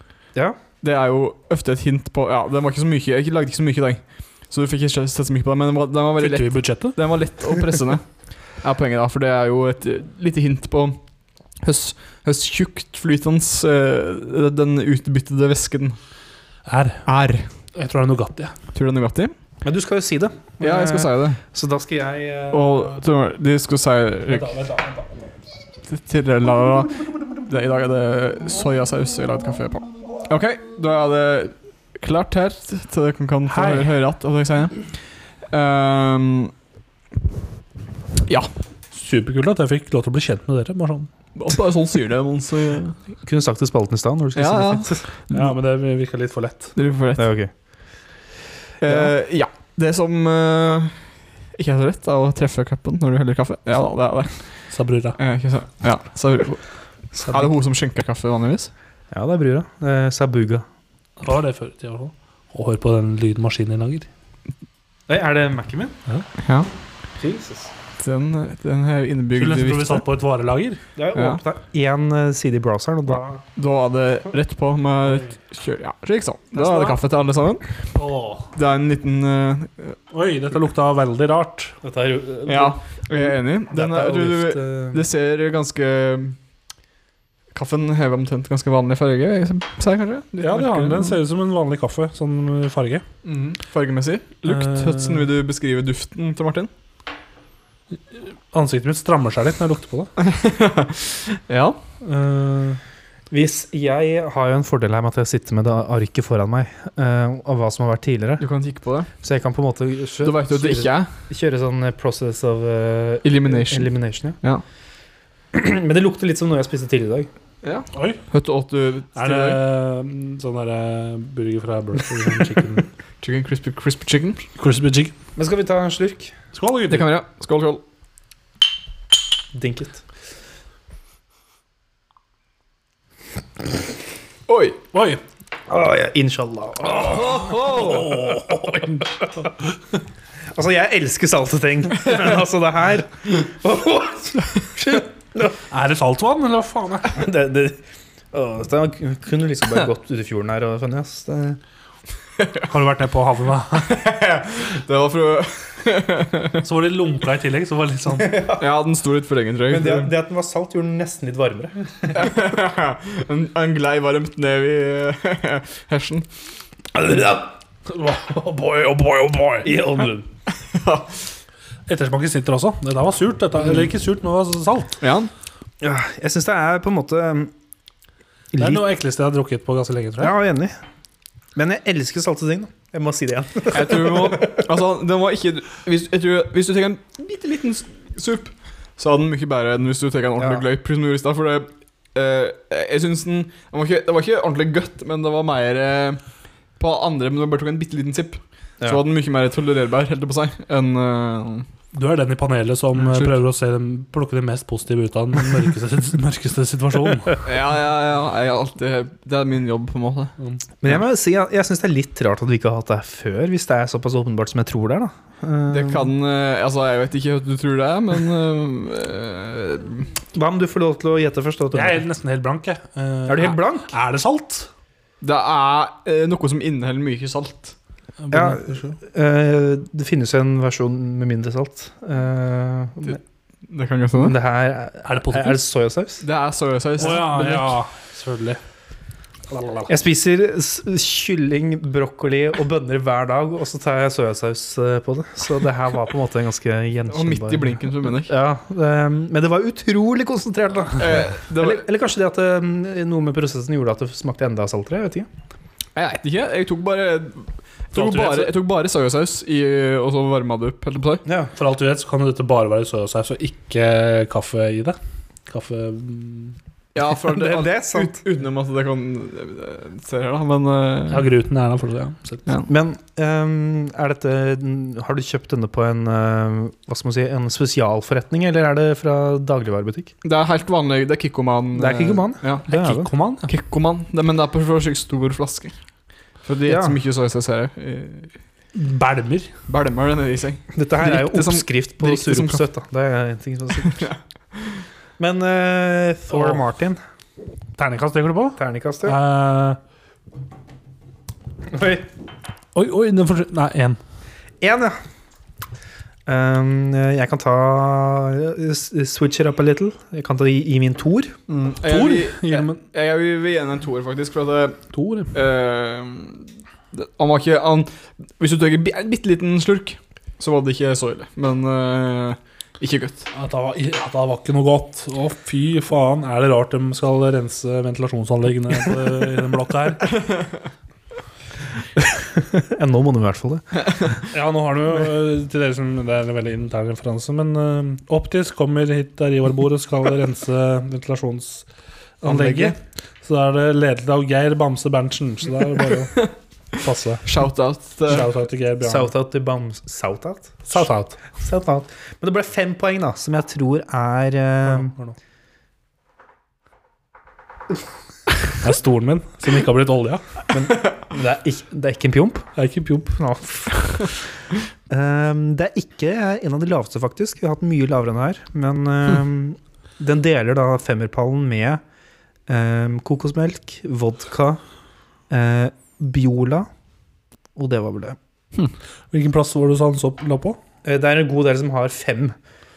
Ja. Det er jo ofte et hint på Ja, den var ikke så mye Jeg lagde ikke så mye i dag, så du fikk ikke sett så mye på den, men den var, den var veldig Kutter lett, vi budsjettet? den var lett å presse ned. er poenget, da, for det er jo et eh, lite hint på høst, høst tjukt flytende eh, Den utbyttede væsken Her. er Jeg tror det er Nugatti. jeg. Tror du det er Nugatti? Men du skal jo si det. Ja, jeg skal si det. Så da skal jeg eh, Og tror du- de skal si Rick, til la, la, la. Det, I dag er det soyasaus jeg har lagd kaffe på. Ok, da er det klart her, så dere kan, kan få Hei. høre, høre at at jeg sier. Ehm, ja. Superkult at jeg fikk lov til å bli kjent med dere. Bare sånn. Og Bare sånn sier det noen, så kunne sagt det i spalten i stad. når du skulle Ja, si det. Ja, men det virka litt for lett. Dere får rett. Ja, ok. Eh, ja. Det som eh, ikke er så lett, er å treffe koppen når du heller kaffe. Ja da, det er det. Sa brura. Eh, ikke så. Ja. Så, er det hun som skjenker kaffe, vanligvis? Ja, det er brura. Eh, Sabuga. Det var det før i tida. i hvert fall. Og hør på den lyden maskinen lager. Nei, er det Mac-en min? Ja. Jesus. Den, den har jo innebygd Skulle nesten tro vi viktig- satt på et varelager. Det er Ja. åpna én eh, side i browseren, og da Da er det rett på med et kjør... Ja, slik sånn. Da er det kaffe til alle sammen. Åh. Det er en liten eh, Oi, dette lukta veldig rart. Dette er jo Ja, jeg er enig. Den er, eh, du, du, det, det ser ganske Kaffen har omtrent ganske vanlig farge, jeg sier kanskje? Litt Ja, det har den. mørkere. Den ser ut som en vanlig kaffe, sånn farge. Mhm, Fargemessig. Lukt. Eh. Hudson, vil du beskrive duften til Martin? Ansiktet mitt strammer seg litt når jeg lukter på det. Ja. Eh, Hvis jeg har jo en fordel her med at jeg sitter med det arket foran meg eh, av hva som har vært tidligere, Du kan kikke på det. så jeg kan på en måte Du vet jo at det ikke er kjøre sånn eh, process of eh, Elimination. elimination ja. Ja. Men det lukter litt som noe jeg spiste tidligere i dag. Ja. oi, Høtt og åt du er det mm, sånn der eh, burger fra Burger King, chicken Chicken crispy, crispy chicken? Crispy chicken. Men skal vi ta en slurk? Skål, Det gutter. kan vi gjøre. Skål, skål. Dinket. Oi! Oi! Oh, ja, inshallah. altså, jeg elsker salte ting, men altså, det her Er det saltvann, eller hva faen er det? det, det, å, det kunne liksom bare gått ut i fjorden her og funnet ass. Det, Har du vært nede på havna? Det var fra Så var det lunka i tillegg, så var det litt sånn Ja, den sto litt for lenge, tror jeg. men det, det at den var salt, gjorde den nesten litt varmere. en, en glei varmt ned i eh, hersen. Oh boy, oh boy, oh boy. I ånden. Ettersmaken sitter også. Det der var surt. Dette. Eller ikke surt, men det var salt. Ja. Ja, jeg syns det er på en måte um, Det er litt noe av det ekleste jeg har drukket på ganske lenge, tror Ja, jeg jeg. er enig. Men jeg elsker salte ting, da. Jeg må si det igjen. Jeg tror vi må Altså, den var ikke Hvis, jeg tror, hvis du tar en bitte liten s- supp, så er den mye bedre enn hvis du tar en ordentlig Ja. gløyp. Som du gjorde i stad, for det eh, Jeg syns den den var ikke, Det var ikke ordentlig godt, men det var mer eh, På andre, men du bare tok en bitte liten sipp. Så Ja. var den mye mer tolererbar, holdt jeg på å si, enn eh, Du er den i panelet som eh, Surt. prøver å se dem, plukke det mest positive ut av den mørkeste, mørkeste situasjonen. Ja, ja, ja. Jeg er alltid, det er min jobb, på en måte. Men jeg må jo si at jeg syns det er litt rart at vi ikke har hatt det her før, hvis det er såpass åpenbart som jeg tror det er, da. Um, Det kan eh, Altså, jeg vet ikke hva du tror det er, men eh, eh, Hva om du får lov til å gjette først? Da, Tore? Jeg er nesten helt blank, jeg. Eh, er du helt blank? Er det salt? Det er eh, noe som inneholder mye salt. Ja. Eh, det finnes jo en versjon med mindre salt. Eh, Det kan godt men det her er, Er er det potetgull? det soyasaus? Det er soyasaus. Å ja, Men- ja. Selvfølgelig. Jeg spiser s- kylling, brokkoli og bønner hver dag, og så tar jeg soyasaus eh, på det. Så det her var på en måte en ganske Og midt gjenkjennbar i blinken, for Munnik. Ja, eh, men det var utrolig konsentrert, da. Eh, det var, Eller, eller kanskje det at eh, noe med prosessen gjorde at det smakte enda saltere? Jeg vet ikke. jeg vet ikke. Jeg tok bare jeg tok Saltrett, bare, så- jeg tok bare soyasaus, i- og så varma det opp. Helt på seg. Ja. For alt du vet, så kan jo dette bare være soyasaus og ikke kaffe i det. Kaffe mm. Ja, for det, Det- det er sant. Ut, utenom at det kan eh, Se her, da, men eh, Ja, gruten er der for det, ja. Så- Men ehm, er dette, har du kjøpt denne på en, eh, hva skal man si, en spesialforretning, eller er det fra dagligvarebutikk? Det er helt vanlig. Det er Kikkoman. eh, Det er Kikkoman? Ja. Det er det. Kikkoman? ja. Kikkoman. Det, men det er på en slik stor flaske. For de Ja. spiser så mye soyasaus her. eh, Belmer. Bælmer den i seg. Dette her er jo Direkte som- oppskrift på direkte som surrumsstøtt, da. Det er en ting som er sikkert. Men eh, Thor Åh. Martin, Terningkast tenker du på? terningkast, ja. Eh, Oi. oi, oi, den forsvant Nei, én. Én, ja. Ehm, jeg kan ta eh, s- Switch it up a little. Jeg kan ta i, i min Thor. Mm. Tor? Jeg, Gi dem jeg, en- jeg vil gi henne en toer, faktisk. For at det, To, eller? Eh, det, han var ikke han, Hvis du tar en bi- en bitte liten slurk, så var det ikke så ille. Men eh, ikke godt. At det var, at det var ikke noe godt. Å, fy faen. Er det rart de skal rense ventilasjonsanleggene på- i den blokka her? Ja, Eh, nå må du i hvert fall det. Ja, nå har du jo eh, til dere som Det er en veldig intern referanse, men eh, Optis kommer hit der Ivar bor og skal rense ventilasjonsanlegget. Så da er det ledet av Geir Bamse Berntsen, så da er det bare å passe. Shout-out. eh, Shout-out til Geir Bjarne. South-out til Bams... South-out? Shout-out. Sett alt. Men det ble fem poeng, da, som jeg tror er eh, Det er stolen min, som ikke har blitt olja. det, er ikke, det er ikke en pjomp. Det er ikke pjomp. Ehm, det er ikke en av de laveste, faktisk. Vi har hatt mye lavere enn det her. Men ehm, den deler da femmerpallen med ehm, kokosmelk, vodka, eh, Biola, og det var vel det. Hvilken plass var det du sa han så la på? Eh, Det er en god del som har fem,